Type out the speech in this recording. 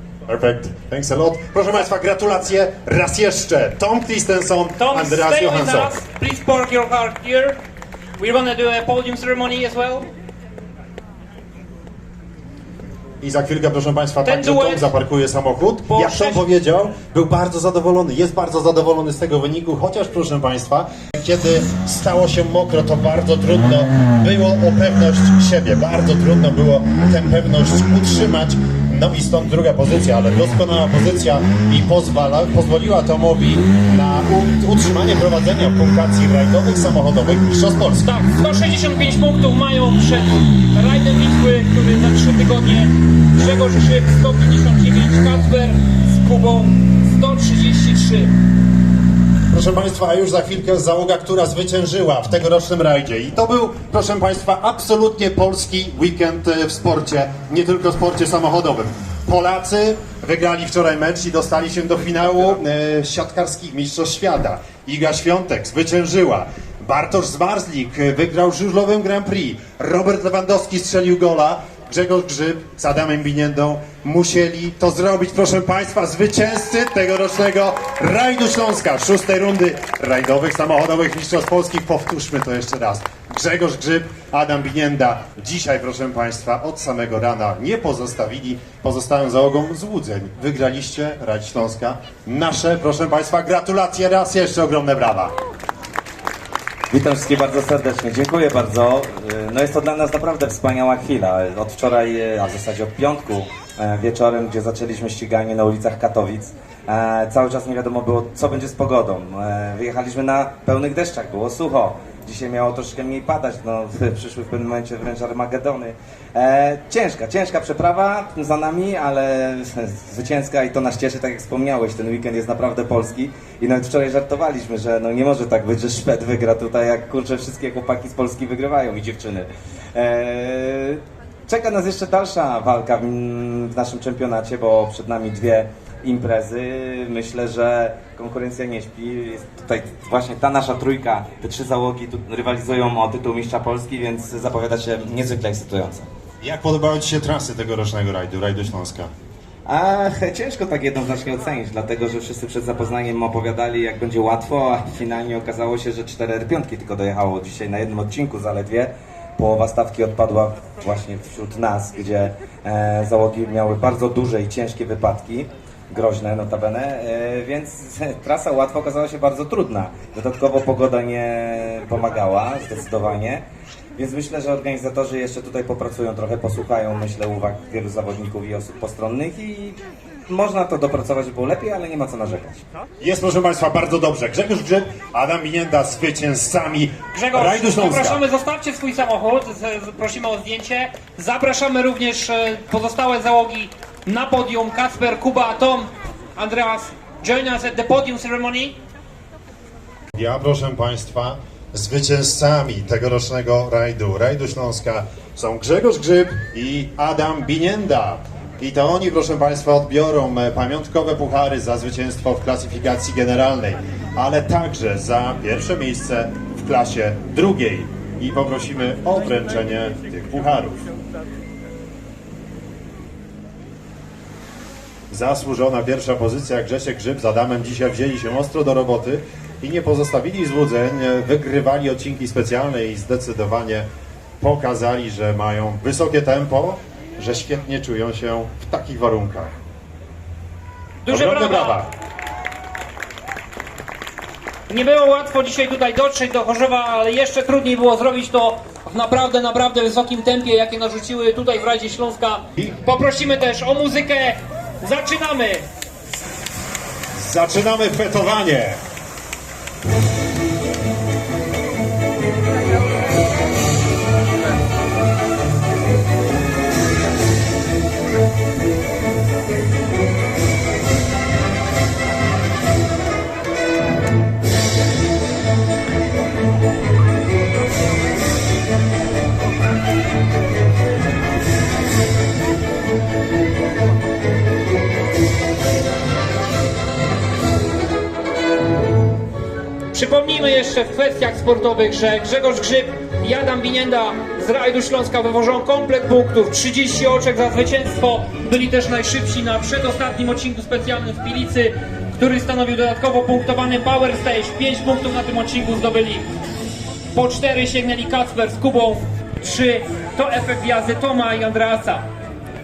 Perfect. Thanks a lot. Proszę Państwa, gratulacje raz jeszcze. Tom Christensen, Tom, Andreas stay with Johansson. us. Please park your car here. We're gonna do a podium ceremony as well. I za chwilkę, proszę Państwa, Ten także duet Tom zaparkuje samochód. po Jak Tom powiedział, był bardzo zadowolony, jest bardzo zadowolony z tego wyniku, chociaż proszę Państwa, kiedy stało się mokro, to bardzo trudno było o pewność siebie, bardzo trudno było tę pewność utrzymać. No i stąd druga pozycja, ale doskonała pozycja i pozwala, pozwoliła Tomowi na utrzymanie prowadzenia w punktacji rajdowych, samochodowych Mistrzostw Polski. Tak, 165 punktów mają przed rajdem Wisły, który za 3 tygodnie Grzegorz Grzyb 159, Kacper z Kubą 133. Proszę Państwa, a już za chwilkę załoga, która zwyciężyła w tegorocznym rajdzie. I to był, proszę Państwa, absolutnie polski weekend e, w sporcie, nie tylko w sporcie samochodowym. Polacy wygrali wczoraj mecz i dostali się do finału e, siatkarskich Mistrzostw Świata. Iga Świątek zwyciężyła. Bartosz Zmarzlik wygrał żużlowym Grand Prix. Robert Lewandowski strzelił gola. Grzegorz Grzyb z Adamem Biniendą musieli to zrobić, proszę Państwa, zwycięzcy tegorocznego rajdu Śląska, szóstej rundy rajdowych, samochodowych Mistrzostw Polskich. Powtórzmy to jeszcze raz. Grzegorz Grzyb, Adam Binienda. Dzisiaj, proszę Państwa, od samego rana nie pozostawili pozostałym załogom złudzeń. Wygraliście rajd Śląska. Nasze, proszę Państwa, gratulacje raz jeszcze, ogromne brawa. Witam wszystkich bardzo serdecznie, dziękuję bardzo. Y, No jest to dla nas naprawdę wspaniała chwila. Od wczoraj, y, a w zasadzie od piątku e, wieczorem, gdzie zaczęliśmy ściganie na ulicach Katowic, e, cały czas nie wiadomo było, co będzie z pogodą. E, Wyjechaliśmy na pełnych deszczach, było sucho. Dzisiaj miało troszkę mniej padać, no przyszły w pewnym momencie wręcz Armagedony. E, ciężka, ciężka przeprawa za nami, ale zwycięska i to nas cieszy, tak jak wspomniałeś, ten weekend jest naprawdę polski i nawet wczoraj żartowaliśmy, że no nie może tak być, że Szwed wygra tutaj, jak kurczę wszystkie chłopaki z Polski wygrywają i dziewczyny. E, czeka nas jeszcze dalsza walka w, w naszym czempionacie, bo przed nami dwie imprezy. Myślę, że konkurencja nie śpi. Jest tutaj właśnie ta nasza trójka, te trzy załogi rywalizują o tytuł mistrza Polski, więc zapowiada się niezwykle ekscytująco. Jak podobały Ci się trasy tegorocznego rajdu, rajdu Śląska? A ciężko tak jednoznacznie ocenić, dlatego że wszyscy przed zapoznaniem opowiadali, jak będzie łatwo, a finalnie okazało się, że 4R5 tylko dojechało dzisiaj na jednym odcinku zaledwie. Połowa stawki odpadła właśnie wśród nas, gdzie e, załogi miały bardzo duże i ciężkie wypadki, groźne notabene, e, więc trasa łatwa okazała się bardzo trudna. Dodatkowo pogoda nie pomagała zdecydowanie. Więc myślę, że organizatorzy jeszcze tutaj popracują, trochę posłuchają, myślę, uwag wielu zawodników i osób postronnych i można to dopracować, by było lepiej, ale nie ma co narzekać. Jest, proszę Państwa, bardzo dobrze. Grzegorz Grzyb, Adam Minięta, zwycięzcami Grzegorz, zapraszamy, zostawcie swój samochód, prosimy o zdjęcie. Zapraszamy również e, pozostałe załogi na podium. Kacper, Kuba, Tom, Andreas, join us at the podium ceremony. Ja, proszę Państwa, zwycięzcami tegorocznego rajdu, rajdu Śląska są Grzegorz Grzyb i Adam Binienda. I to oni, proszę Państwa, odbiorą e, pamiątkowe puchary za zwycięstwo w klasyfikacji generalnej, ale także za pierwsze miejsce w klasie drugiej. I poprosimy o wręczenie tych pucharów. Zasłużona pierwsza pozycja Grzesiek Grzyb z Adamem dzisiaj wzięli się ostro do roboty i nie pozostawili złudzeń, wygrywali odcinki specjalne i zdecydowanie pokazali, że mają wysokie tempo, że świetnie czują się w takich warunkach. Duże Ogromne brawa. Nie było łatwo dzisiaj tutaj dotrzeć do Chorzowa, ale jeszcze trudniej było zrobić to w naprawdę, naprawdę wysokim tempie, jakie narzuciły tutaj w Rajdzie Śląska. Poprosimy też o muzykę. Zaczynamy! Zaczynamy fetowanie! Przypomnijmy jeszcze w kwestiach sportowych, że Grzegorz Grzyb i Adam Winienda z Rajdu Śląska wywożą komplet punktów, 30 oczek za zwycięstwo. Byli też najszybsi na przedostatnim odcinku specjalnym w Pilicy, który stanowił dodatkowo punktowany Power Stage. 5 punktów na tym odcinku zdobyli. Po 4 sięgnęli Kacper z Kubą, 3 to efekt jazdy Toma i Andreasa.